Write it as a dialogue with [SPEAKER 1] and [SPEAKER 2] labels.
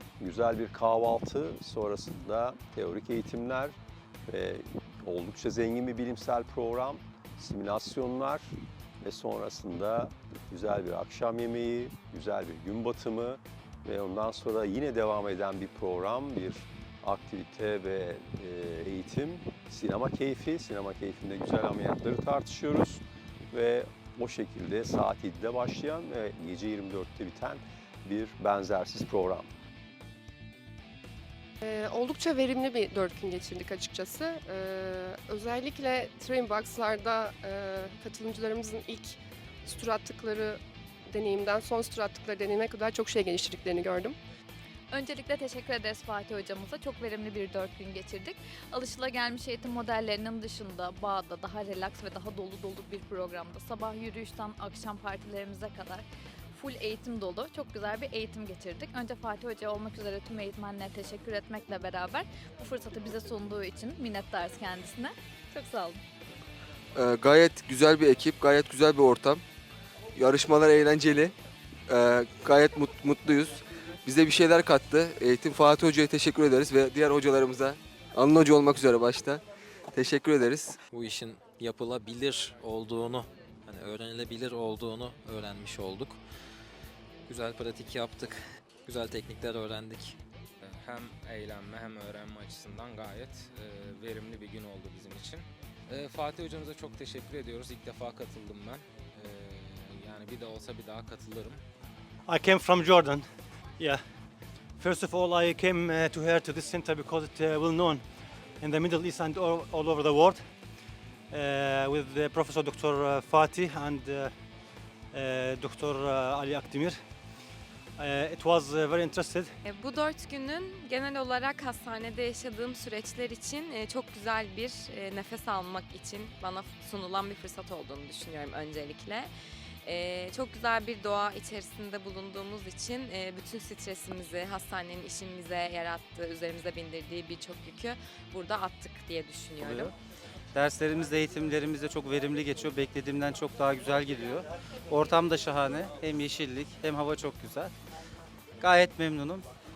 [SPEAKER 1] güzel bir kahvaltı sonrasında teorik eğitimler ve oldukça zengin bir bilimsel program, simülasyonlar ve sonrasında güzel bir akşam yemeği, güzel bir gün batımı ve ondan sonra yine devam eden bir program, bir aktivite ve e, eğitim, sinema keyfi. Sinema keyfinde güzel ameliyatları tartışıyoruz ve o şekilde saat 7'de başlayan ve gece 24'te biten bir benzersiz program.
[SPEAKER 2] Ee, oldukça verimli bir dört gün geçirdik açıkçası. Ee, özellikle Trainbox'larda e, katılımcılarımızın ilk tur attıkları deneyimden son tur attıkları deneyime kadar çok şey geliştirdiklerini gördüm.
[SPEAKER 3] Öncelikle teşekkür ederiz Fatih hocamıza. Çok verimli bir dört gün geçirdik. Alışılagelmiş eğitim modellerinin dışında bağda daha relax ve daha dolu dolu bir programda sabah yürüyüşten akşam partilerimize kadar full eğitim dolu çok güzel bir eğitim geçirdik. Önce Fatih Hoca olmak üzere tüm eğitmenlere teşekkür etmekle beraber bu fırsatı bize sunduğu için minnettarız kendisine. Çok sağ olun.
[SPEAKER 4] Ee, gayet güzel bir ekip, gayet güzel bir ortam. Yarışmalar eğlenceli. Ee, gayet mut- mutluyuz. Bize bir şeyler kattı. Eğitim Fatih Hoca'ya teşekkür ederiz ve diğer hocalarımıza, Anıl Hoca olmak üzere başta teşekkür ederiz.
[SPEAKER 5] bu işin yapılabilir olduğunu, hani öğrenilebilir olduğunu öğrenmiş olduk. Güzel pratik yaptık. Güzel teknikler öğrendik.
[SPEAKER 6] hem eğlenme hem öğrenme açısından gayet e, verimli bir gün oldu bizim için. E, Fatih hocamıza çok teşekkür ediyoruz. İlk defa katıldım ben. E, yani bir de olsa bir daha katılırım.
[SPEAKER 7] I came from Jordan. Yeah. First of all, I came uh, to here to this center because it's uh, well known in the Middle East and all, all over the world. Uh, with uh, Professor Dr. uh, Fatih and uh, uh, Dr. uh, Ali Akdemir. Uh, it was uh, very interested.
[SPEAKER 8] E, Bu dört günün genel olarak hastanede yaşadığım süreçler için e, çok güzel bir e, nefes almak için bana sunulan bir fırsat olduğunu düşünüyorum öncelikle. E, Çok güzel bir doğa içerisinde bulunduğumuz için e, bütün stresimizi, hastanenin işimize yarattığı, üzerimize bindirdiği birçok yükü burada attık diye düşünüyorum.
[SPEAKER 9] oluyor. Derslerimiz de eğitimlerimiz de çok verimli geçiyor. Beklediğimden çok daha güzel gidiyor. Ortam da şahane. Hem yeşillik hem hava çok güzel. Gayet memnunum.